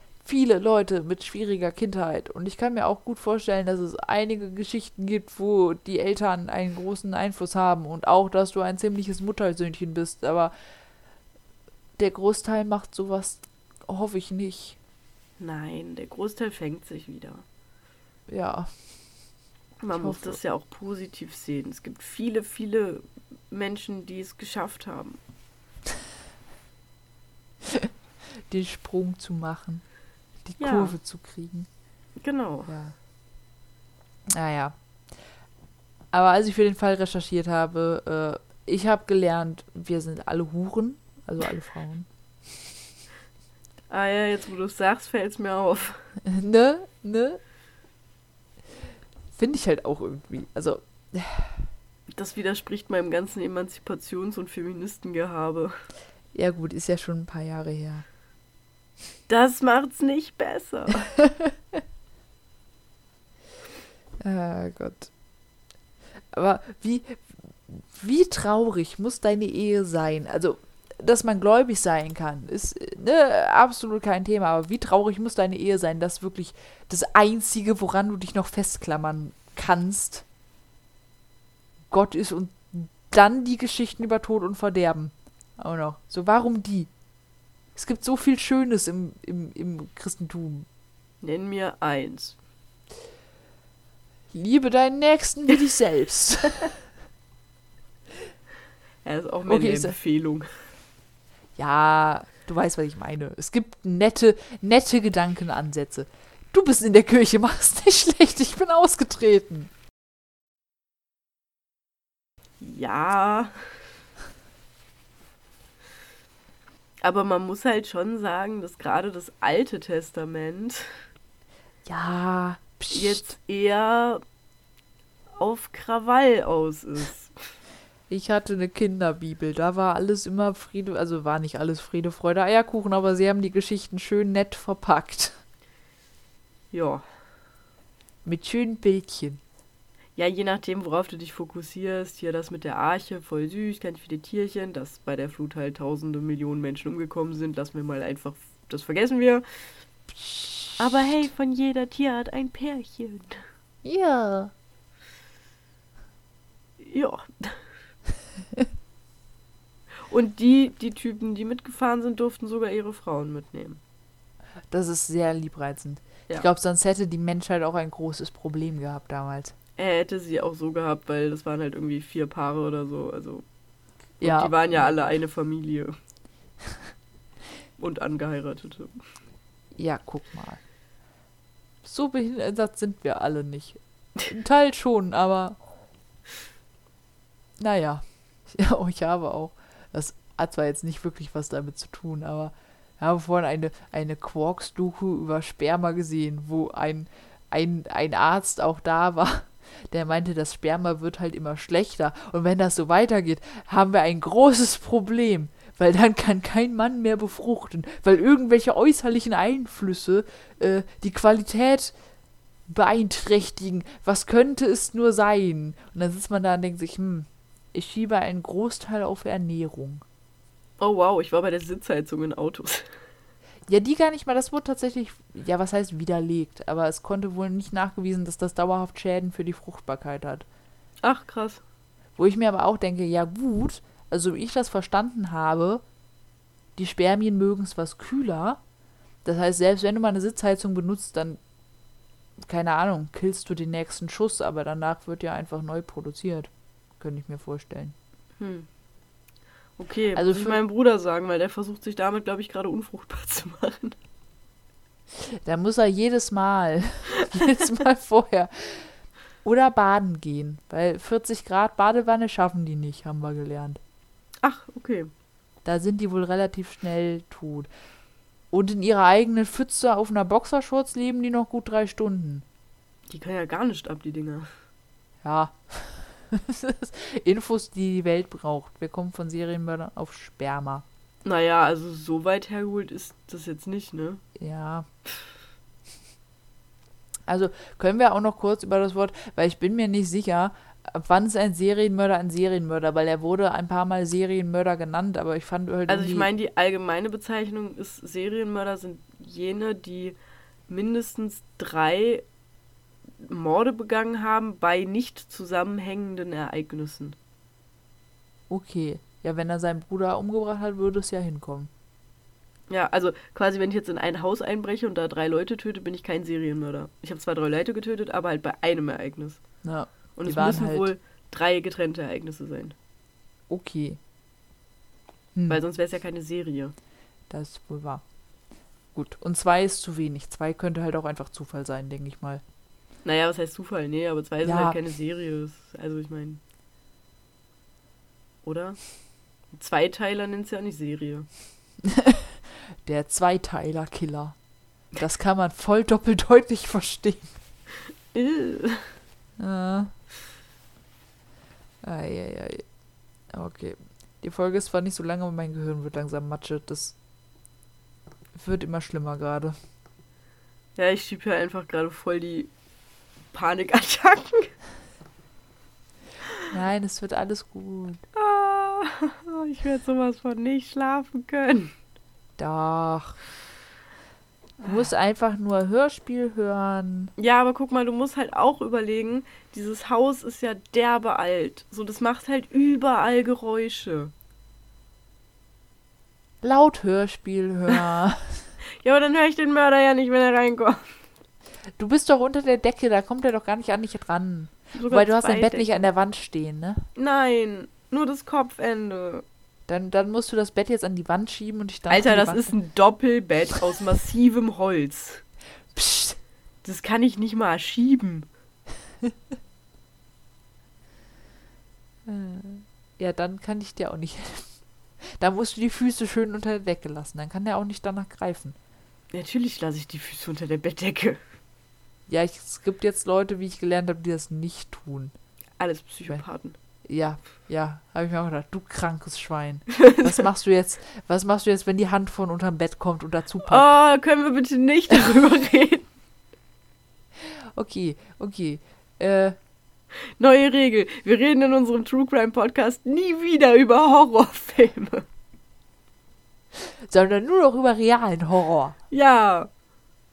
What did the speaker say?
viele Leute mit schwieriger Kindheit und ich kann mir auch gut vorstellen, dass es einige Geschichten gibt, wo die Eltern einen großen Einfluss haben und auch, dass du ein ziemliches Muttersöhnchen bist, aber der Großteil macht sowas, hoffe ich nicht. Nein, der Großteil fängt sich wieder. Ja, Man muss das ja auch positiv sehen. Es gibt viele, viele Menschen, die es geschafft haben. den Sprung zu machen, die Ja. Kurve zu kriegen. Genau. Ja. Naja. Aber als ich für den Fall recherchiert habe, äh, ich habe gelernt, wir sind alle Huren, also alle Frauen. Ah ja, jetzt wo du es sagst, fällt es mir auf. ne? Ne? Finde ich halt auch irgendwie. Also, Das widerspricht meinem ganzen Emanzipations- und Feministengehabe. ja gut, ist ja schon ein paar Jahre her. Das macht's nicht besser. Ah Gott. Aber wie, wie traurig muss deine Ehe sein? Also, dass man gläubig sein kann, ist ne, absolut kein Thema. Aber wie traurig muss deine Ehe sein, dass wirklich das Einzige, woran du dich noch festklammern kannst, Gott ist und dann die Geschichten über Tod und Verderben. Auch noch. So, warum die? Es gibt so viel Schönes im, im, im Christentum. Nenn mir eins. Liebe deinen Nächsten wie dich selbst. Er ist auch mehr Okay, Empfehlung. Ja, du weißt, was ich meine. Es gibt nette, nette Gedankenansätze. Du bist in der Kirche, mach's nicht schlecht. Ich bin ausgetreten. Ja. Aber man muss halt schon sagen, dass gerade das Alte Testament Ja, pst. jetzt eher auf Krawall aus ist. Ich hatte eine Kinderbibel. Da war alles immer Friede, also war nicht alles Friede, Freude, Eierkuchen, aber sie haben die Geschichten schön nett verpackt. Ja. Mit schönen Bildchen. Ja, je nachdem, worauf du dich fokussierst. Hier das mit der Arche, voll süß, ganz viele Tierchen, dass bei der Flut halt tausende Millionen Menschen umgekommen sind. Lassen wir mal einfach, das vergessen wir. Aber hey, von jeder Tierart ein Pärchen. Ja. Ja. Und die, die Typen, die mitgefahren sind, durften sogar ihre Frauen mitnehmen. Das ist sehr liebreizend. Ja. Ich glaube, sonst hätte die Menschheit auch ein großes Problem gehabt damals. Er hätte sie auch so gehabt, weil das waren halt irgendwie vier Paare oder so. Also Ja. die waren ja alle eine Familie. Und Angeheiratete. Ja, guck mal. so behindert sind wir alle nicht. Ein Teil schon, aber naja. Ja, ich habe auch. Das hat zwar jetzt nicht wirklich was damit zu tun, aber ich habe vorhin eine, eine Quarks-Doku über Sperma gesehen, wo ein, ein, ein Arzt auch da war, der meinte, das Sperma wird halt immer schlechter. Und wenn das so weitergeht, haben wir ein großes Problem. Weil dann kann kein Mann mehr befruchten, weil irgendwelche äußerlichen Einflüsse äh, die Qualität beeinträchtigen. Was könnte es nur sein? Und dann sitzt man da und denkt sich, hm, ich schiebe einen Großteil auf Ernährung. Oh wow, ich war bei der Sitzheizung in Autos. Ja, die gar nicht mal. Das wurde tatsächlich, ja, was heißt widerlegt. Aber es konnte wohl nicht nachgewiesen, dass das dauerhaft Schäden für die Fruchtbarkeit hat. Ach, krass. Wo ich mir aber auch denke, ja gut, also wie ich das verstanden habe, die Spermien mögen es was kühler. Das heißt, selbst wenn du mal eine Sitzheizung benutzt, dann, keine Ahnung, killst du den nächsten Schuss, aber danach wird ja einfach neu produziert. Könnte ich mir vorstellen. Hm. Okay, Also muss ich für- meinem Bruder sagen, weil der versucht sich damit, glaube ich, gerade unfruchtbar zu machen. Da muss er jedes Mal, jedes Mal vorher. Oder baden gehen, weil 40 Grad Badewanne schaffen die nicht, haben wir gelernt. Ach, okay. Da sind die wohl relativ schnell tot. Und in ihrer eigenen Pfütze auf einer Boxershorts leben die noch gut drei Stunden. Die kann ja gar nicht ab, die Dinger. Ja. Infos, die die Welt braucht. Wir kommen von Serienmördern auf Sperma. Naja, also so weit hergeholt ist das jetzt nicht, ne? Ja. Also können wir auch noch kurz über das Wort, weil ich bin mir nicht sicher, ab wann ist ein Serienmörder ein Serienmörder, weil er wurde ein paar Mal Serienmörder genannt, aber ich fand halt Also ich meine, die allgemeine Bezeichnung ist, Serienmörder sind jene, die mindestens drei Morde begangen haben bei nicht zusammenhängenden Ereignissen. okay. Ja, wenn er seinen Bruder umgebracht hat, würde es ja hinkommen. Ja, also quasi, wenn ich jetzt in ein Haus einbreche und da drei Leute töte, bin ich kein Serienmörder. Ich habe zwar drei Leute getötet, aber halt bei einem Ereignis. Ja, Und es müssen halt- wohl drei getrennte Ereignisse sein. okay. Hm, Weil sonst wäre es ja keine Serie. das ist wohl wahr. Gut, und zwei ist zu wenig. Zwei könnte halt auch einfach Zufall sein, denke ich mal. Naja, was heißt Zufall? Nee, aber zwei Ja. halt keine Serie. Also ich meine. Oder? Zweiteiler nennt es ja auch nicht Serie. Der Zweiteiler-Killer. Das kann man voll doppeldeutlich verstehen. Äh. Eieiei. Okay. Die Folge ist zwar nicht so lange, aber mein Gehirn wird langsam Matsche. Das wird immer schlimmer gerade. Ja, ich schieb hier einfach gerade voll die Panikattacken. Nein, es wird alles gut. Ah, ich werde sowas von nicht schlafen können. Doch. Du musst einfach nur Hörspiel hören. Ja, aber guck mal, du musst halt auch überlegen, dieses Haus ist ja derbe alt. So, das macht halt überall Geräusche. Laut Hörspiel hören. Ja, aber dann höre ich den Mörder ja nicht, wenn er reinkommt. Du bist doch unter der Decke, da kommt er doch gar nicht an dich ran. Sogar Weil du hast dein Bett nicht Decken. an der Wand stehen, ne? Nein, nur das Kopfende. Dann, dann musst du das Bett jetzt an die Wand schieben und dich dann Alter, das Wand ist ein Doppelbett aus massivem Holz. Psst. Das kann ich nicht mal schieben. Ja, dann kann ich dir auch nicht helfen. Da musst du die Füße schön unter der Decke lassen. Dann kann der auch nicht danach greifen. Natürlich lasse ich die Füße unter der Bettdecke. Ja, ich, es gibt jetzt Leute, wie ich gelernt habe, die das nicht tun. Alles Psychopathen. Ja, ja, habe ich mir auch gedacht, du krankes Schwein. Was machst du jetzt? Was machst du jetzt, wenn die Hand von unterm Bett kommt und dazu packt? Oh, können wir bitte nicht darüber reden? Okay, okay. Äh, Neue Regel. Wir reden in unserem True Crime Podcast nie wieder über Horrorfilme. sondern nur noch über realen Horror. Ja.